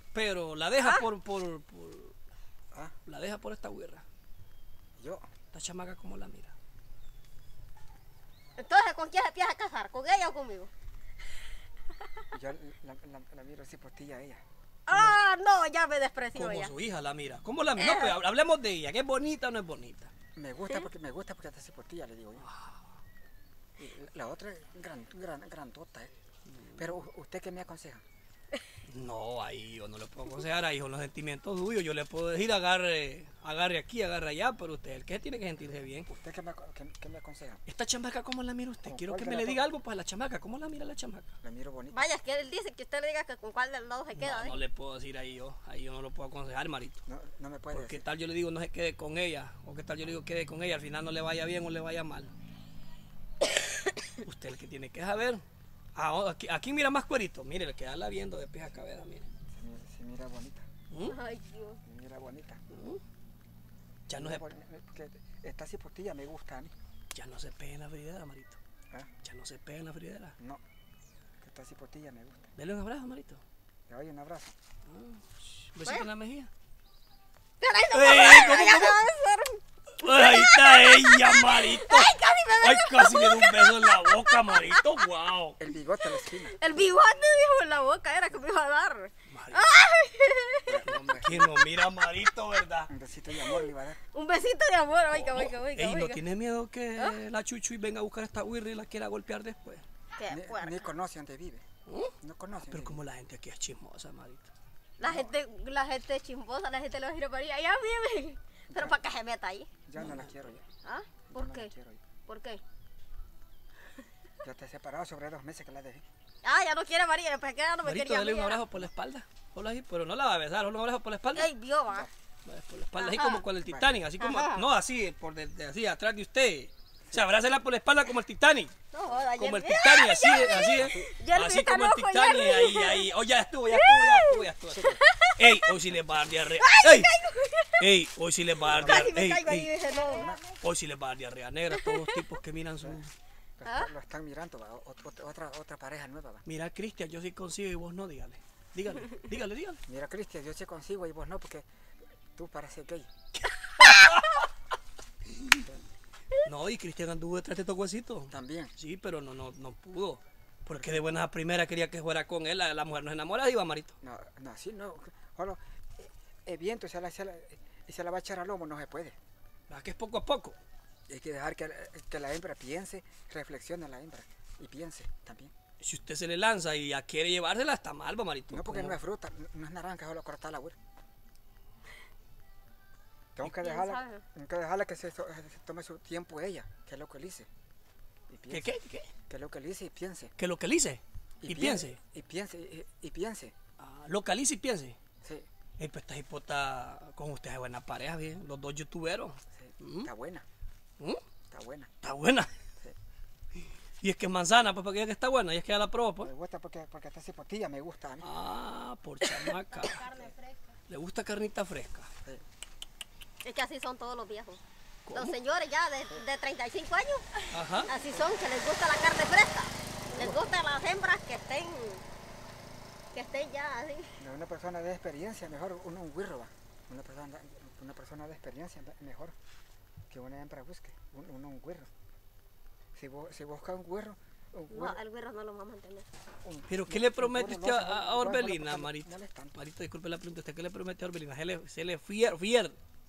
Pero la deja por, por, por- molestar. Ah, La deja por esta guirra. Yo, Esta chamaca, ¿cómo la mira? Entonces, ¿con quién se empieza a casar? ¿Con ella o conmigo? yo la, la, la miro así postilla a ella. Ah, no, ya me despreció Como ella. su hija la mira. ¿Cómo la mira? No, pues hablemos de ella, que es bonita o no es bonita. Me gusta porque me gusta porque está así postilla, le digo yo. Y la, otra es gran, gran, grandota, ¿eh? Pero u- usted qué me aconseja? No, ahí yo no le puedo aconsejar ahí son los sentimientos suyos. Yo le puedo decir agarre, agarre aquí, agarre allá, pero usted, el que tiene que sentirse bien. ¿Usted qué me, aco- qué, qué me aconseja? Esta chamaca, ¿cómo la mira usted? ¿Con Quiero que me le diga algo para la chamaca. ¿Cómo la mira la chamaca? La miro bonita. Vaya, es que él dice que usted le diga que con cuál del lado se queda, No, ¿eh? no le puedo decir ahí yo. Ahí yo no lo puedo aconsejar, Marito. No, no me puede Porque decir. tal yo le digo no se quede con ella. O que tal yo le digo quede con ella. Al final no le vaya bien o le vaya mal. Usted el que tiene que saber. Ah, aquí, aquí mira más cuerito. Mire, le queda la viendo de pie a cabeza, mire. Se mira, se mira bonita. ¿Mm? Ay, Dios. Se mira bonita. Ya no se, boni- porque Está así postilla, me gusta a mí. ya no se pega en la fridera, Marito. ¿Ah? Ya no se pega en la fridera. No. Que está así postilla, me gusta. Dele un abrazo, Marito. Le doy un abrazo. Un besito en la mejilla. No, ¡Ey, no, cómo, cómo! Ahí está ella, Marito. Ay, casi me Ay, casi le da un beso en la boca, Marito. Wow. El bigote a la esquina. El bigote dijo en la boca, era que me iba a dar. Marito, Ay. Hombre, ¿Quién no mira a Marito, verdad? un besito de amor le iba a dar. Un besito de amor, oiga, oiga, oiga. Ey, ¿no tiene miedo que la Chuchu venga a buscar esta Wirri y la quiera golpear después? Qué Ni, ni conoce dónde vive. ¿Mm? No conoce. Pero dónde como la gente aquí es chismosa, Marito. La gente, la gente chimbosa, la gente le va a decir a María, ya vive. Pero para que se meta ahí. Ya no la quiero yo. ¿Ah? Ya ¿Por no qué? la quiero yo. ¿Por qué? Ya te he separado sobre dos meses que la dejé. Ah, ya no quiere María, pues que ya no me Marito, quería dale un abrazo por la espalda. Solo así, pero no la va a besar, un abrazo por la espalda. Ey, vio, va. Vale, Por la espalda, así Ajá. como con el Titanic, así como, Ajá. no así, por de, de- así, atrás de usted. O sea, abrázela por la espalda como el Titanic. No joda, Como el. Titanic, así, así, eh. Ya lo así como el Titanic, ahí, ahí. Oh, ya estuvo, ya estuvo, ya estuvo, ya estuvo. ya estuvo. Ey, hoy sí les va a dar diarrea. Ey, ey, hoy sí les va a dar Casi me diarrea. caigo ahí y Ey, dije, no. hoy sí les va a dar diarrea negra todos los tipos que miran su... Lo, ¿Ah? lo están mirando, va. Otra, otra pareja nueva. Va. Mira, Cristian, yo sí consigo y vos no, dígale. Dígale, dígale, dígale. Mira, Cristian, yo sí consigo y vos no, porque tú pareces gay. No, y Cristian anduvo detrás de estos huesitos. También. Sí, pero no, no, no pudo. Porque de buenas a primeras quería que fuera con él. La, la mujer no se enamora, iba Marito. No, no, así no. Solo eh, el viento se la, se la, y se la va a echar al lomo, no se puede. ¿Verdad que es poco a poco? Hay que dejar que, que la hembra piense, reflexione la hembra y piense también. Si usted se le lanza y ya quiere llevársela, está mal, va, Marito. No porque ¿Cómo? no es fruta, no es naranja, solo cortar la güera. Tengo que dejarla, tengo que dejarla que se, to- se tome su tiempo ella, que es lo que le hice. Y ¿Qué, piense, qué, qué? Que es lo que le hice y piense. Que localice y, piense. Y piense, y, y piense. Ah, localice y piense. Sí, Ey, pues esta hipota con usted es buena pareja, bien. Los dos youtuberos. sí. ¿Mm? Está buena, ¿Mm? está buena. Está buena. Sí. Y es que es manzana, pues para que diga que está buena. Y es que ya la probó, pues. Me gusta porque, porque esta cipotilla me gusta a mí. Ah, por chamaca. Le gusta carnita fresca. Sí. Es que así son todos los viejos. ¿Cómo? Los señores ya de, de 35 años, Ajá. así son, que les gusta la carne fresca. Les gustan las hembras que estén, que estén ya así. Una persona de experiencia, mejor un, un guirro va. Una persona, una persona de experiencia mejor que una hembra busque, un, un, un guirro. Si, vos, si busca un guirro, un No, el güero no lo va a mantener. un- Pero ¿qué le promete usted no a, a Orbelina, no- Marito? no le es tanto. Marito, disculpe la pregunta. ¿Usted qué le promete a Orbelina? ¿Se le, se le fier, fier?